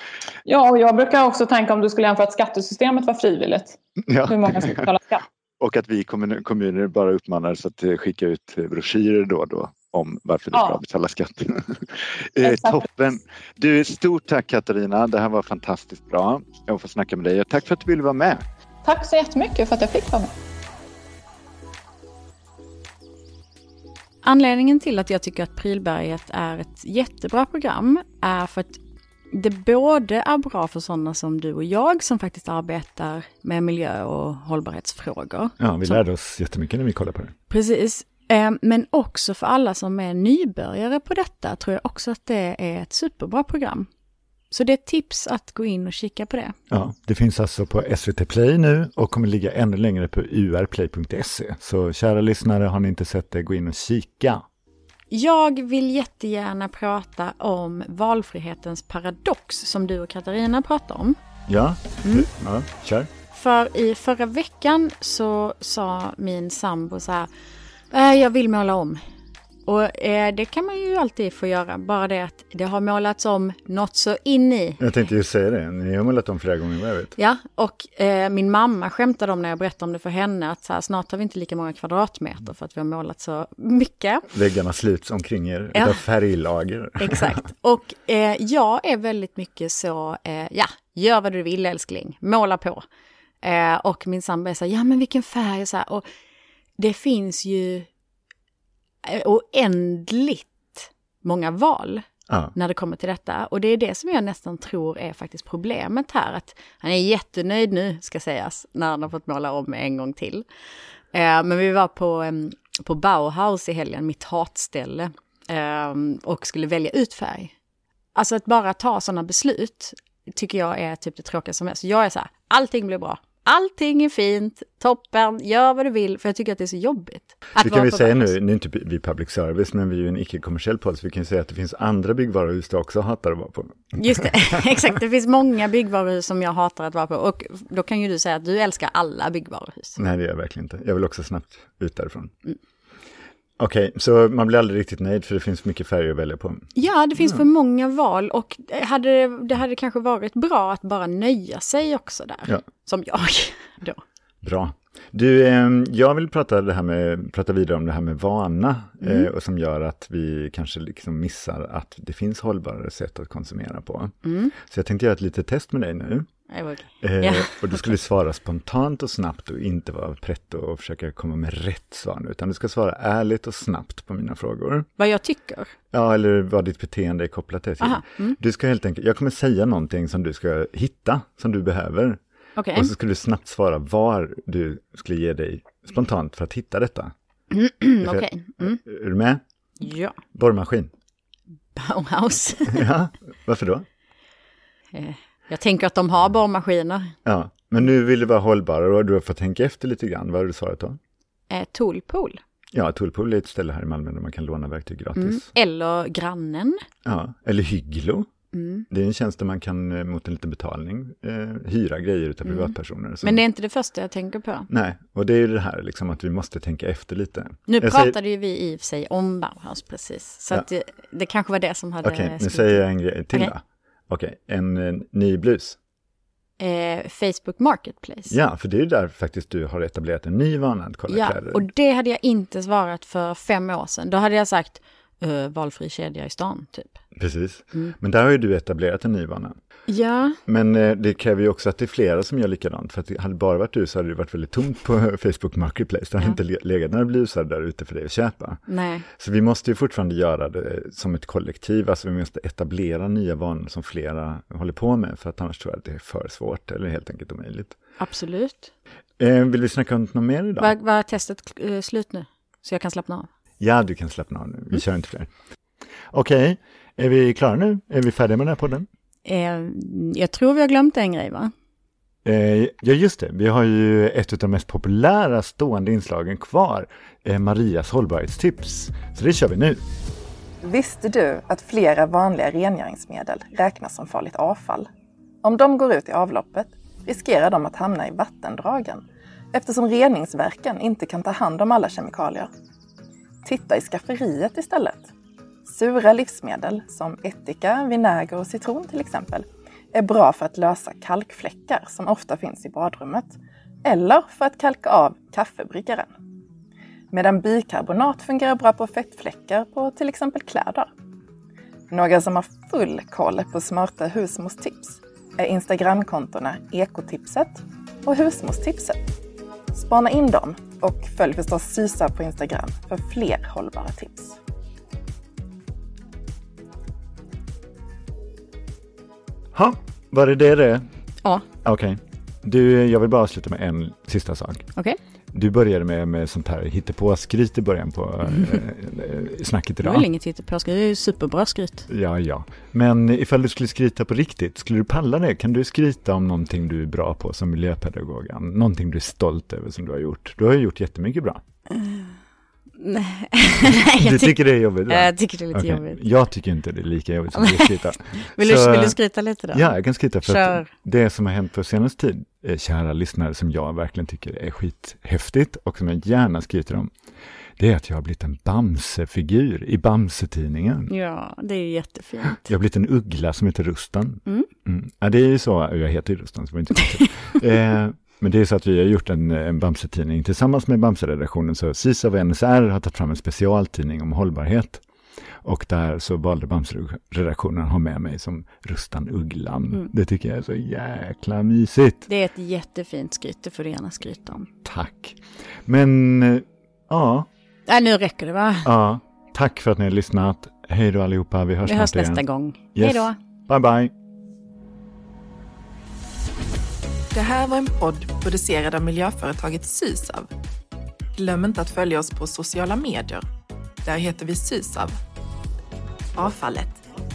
Ja, och jag brukar också tänka om du skulle jämföra att skattesystemet var frivilligt. Ja. Hur många ska betala skatt? Och att vi kommuner bara uppmanades att eh, skicka ut broschyrer då och då om varför det är bra att betala skatt. eh, toppen! Du, stort tack Katarina, det här var fantastiskt bra att få snacka med dig tack för att du ville vara med. Tack så jättemycket för att jag fick vara med. Anledningen till att jag tycker att Prilberget är ett jättebra program är för att det både är bra för sådana som du och jag som faktiskt arbetar med miljö och hållbarhetsfrågor. Ja, vi lärde oss jättemycket när vi kollade på det. Precis. Eh, men också för alla som är nybörjare på detta tror jag också att det är ett superbra program. Så det är ett tips att gå in och kika på det. Ja, det finns alltså på SVT Play nu och kommer ligga ännu längre på urplay.se. Så kära lyssnare, har ni inte sett det, gå in och kika. Jag vill jättegärna prata om valfrihetens paradox som du och Katarina pratade om. Ja, mm. ja kör. För i förra veckan så sa min sambo så här, äh, jag vill måla om. Och eh, det kan man ju alltid få göra, bara det att det har målats om något så in i. Jag tänkte ju säga det, ni har målat om flera gånger vad jag vet. Ja, och eh, min mamma skämtade om när jag berättade om det för henne att så här, snart har vi inte lika många kvadratmeter för att vi har målat så mycket. Väggarna sluts omkring er ja. av färglager. Exakt, och eh, jag är väldigt mycket så, eh, ja, gör vad du vill älskling, måla på. Eh, och min sambo är så här, ja men vilken färg, så här, och det finns ju oändligt många val Ja. när det kommer till detta. Och det är det som jag nästan tror är faktiskt problemet här. Att han är jättenöjd nu, ska sägas, när han har fått måla om en gång till. Eh, men vi var på, på Bauhaus i helgen, mitt hatställe, eh, och skulle välja ut färg. Alltså att bara ta sådana beslut tycker jag är typ det tråkiga som helst. Jag är så här, allting blir bra. Allting är fint, toppen, gör vad du vill, för jag tycker att det är så jobbigt. Att Det kan vi säga nu, nu är inte vi public service, men vi är ju en icke-kommersiell podd, så vi kan säga att det finns andra byggvaruhus du också hatar att vara på. Just det, exakt. Det finns många byggvaruhus som jag hatar att vara på. Och då kan ju du säga att du älskar alla byggvaruhus. Nej, det gör jag verkligen inte. Jag vill också snabbt ut därifrån. Mm. Okej, så man blir aldrig riktigt nöjd för det finns mycket färger att välja på. Ja, det finns för många val och hade, det- det hade kanske varit bra att bara nöja sig också där. Ja. Som jag då. Bra. Du, eh, jag vill prata, det här med, prata vidare om det här med vana Mm. eh, och som gör att vi kanske liksom missar att det finns hållbarare sätt att konsumera på. Mm. Så jag tänkte göra ett litet test med dig nu. Eh. Och du skulle svara spontant och snabbt och inte vara pretto och försöka komma med rätt svar nu, utan du ska svara ärligt och snabbt på mina frågor. Vad jag tycker. Ja, eller vad ditt beteende är kopplat till. Aha, mm. Du ska helt enkelt, jag kommer säga någonting som du ska hitta, som du behöver. Okej. Och så ska du snabbt svara var du skulle ge dig spontant för att hitta detta. Mm, Okej. Mm. Är du med? Ja. Borrmaskin. Bauhaus. Ja, varför då? Jag tänker att de har borrmaskiner. Ja, men nu vill du vara hållbarare och du fått tänka efter lite grann. Vad har du svarat då? Eh, Toolpool. Ja, Toolpool är ett ställe här i Malmö där man kan låna verktyg gratis. Mm. Eller grannen. Ja, eller Hygglo. Mm. Det är en tjänst där man kan eh, mot en liten betalning eh, hyra grejer utav privatpersoner. som- Mm. Men det är inte det första jag tänker på. Nej, och det är ju det här liksom att vi måste tänka efter lite. Nu Jag pratade säger- ju vi i och för sig om Bauhaus precis. Så Ja. det, det kanske var det som hade... Okej, nu skrivit. säger jag en grej till Okej. då. Okej, en eh, ny blus. Eh, Facebook Marketplace. Ja, för det är där faktiskt du har etablerat en ny vana att kolla Ja, kläder. och det hade jag inte svarat för fem år sedan. Då hade jag sagt uh, valfri kedja i stan, typ. Precis. Mm. Men där har ju du etablerat en ny vana. Ja, Men eh, det kräver ju också att det är flera som gör likadant. För att det hade bara varit du så hade det varit väldigt tomt på Facebook Marketplace. Det hade Ja. inte le- legat några blusar där ute för dig att köpa. nej. Så vi måste ju fortfarande göra det som ett kollektiv. Alltså vi måste etablera nya vanor som flera håller på med. För att annars tror jag att det är för svårt eller helt enkelt omöjligt. Absolut. Eh, vill vi snacka om något mer idag? Var, var testet eh, slut nu? Så jag kan slappna av? Ja, du kan slappna av nu. Mm. Vi kör inte fler. Okej, är vi klara nu? Är vi färdiga med den här podden? Eh, jag tror vi har glömt en grej, va? Eh, ja, just det. Vi har ju ett av de mest populära stående inslagen kvar. Eh, Marias hållbarhetstips. Så det kör vi nu. Visste du att flera vanliga rengöringsmedel räknas som farligt avfall? Om de går ut i avloppet riskerar de att hamna i vattendragen eftersom reningsverken inte kan ta hand om alla kemikalier. Titta i skafferiet istället. Sura livsmedel som ättika, vinäger och citron till exempel är bra för att lösa kalkfläckar som ofta finns i badrummet eller för att kalka av kaffebryggaren medan bikarbonat fungerar bra på fettfläckar på till exempel kläder. Några som har full koll på smarta husmorstips är Instagramkontona Ekotipset och Husmorstipset. Spana in dem och följ förstås Sysa på Instagram för fler hållbara tips. Ha, var det det det? Ja, Okej. Du, jag vill bara avsluta med en sista sak. okej. Du började med, med sånt här hittepå-skryt i början på eh, eh, snacket Det är idag. väl inget hittepåskryt, det är ju superbra skryt. Ja, ja. Men ifall du skulle skryta på riktigt, skulle du palla det? Kan du skryta om någonting du är bra på som miljöpedagog? Någonting du är stolt över som du har gjort? Du har ju gjort jättemycket bra. Nej, Du tycker det är jobbigt? va? jag tycker det är lite Okej. jobbigt. Jag tycker inte det är lika jobbigt som du skryta. Vill du, vill du skryta lite då? Ja, jag kan skryta för Kör. att det som har hänt på senaste tid, eh, kära lyssnare, som jag verkligen tycker är skithäftigt och som jag gärna skryter om, det är att jag har blivit en Bamse-figur i Bamse-tidningen. Ja, det är jättefint. Jag har blivit en uggla som heter Rustan. Mm. Mm. Ja, det är ju så, jag heter ju Rustan, så det var inte eh, Men det är så att vi har gjort en, en Bamse-tidning tillsammans med Bamse-redaktionen, så SISA och NSR har tagit fram en specialtidning om hållbarhet. Och där så valde Bamse-redaktionen att ha med mig som Rustan Ugglan. Mm. Det tycker jag är så jäkla mysigt. Det är ett jättefint skryt, det får du gärna skryta om. Tack. Men, eh, ja. Nej, nu räcker det va? Ja. Tack för att ni har lyssnat. Hej då allihopa, vi hörs Vi hörs igen. nästa gång. Yes. Hej då. Bye bye. Det här var en podd producerad av miljöföretaget Sysav. Glöm inte att följa oss på sociala medier. Där heter vi Sysav. Avfallet.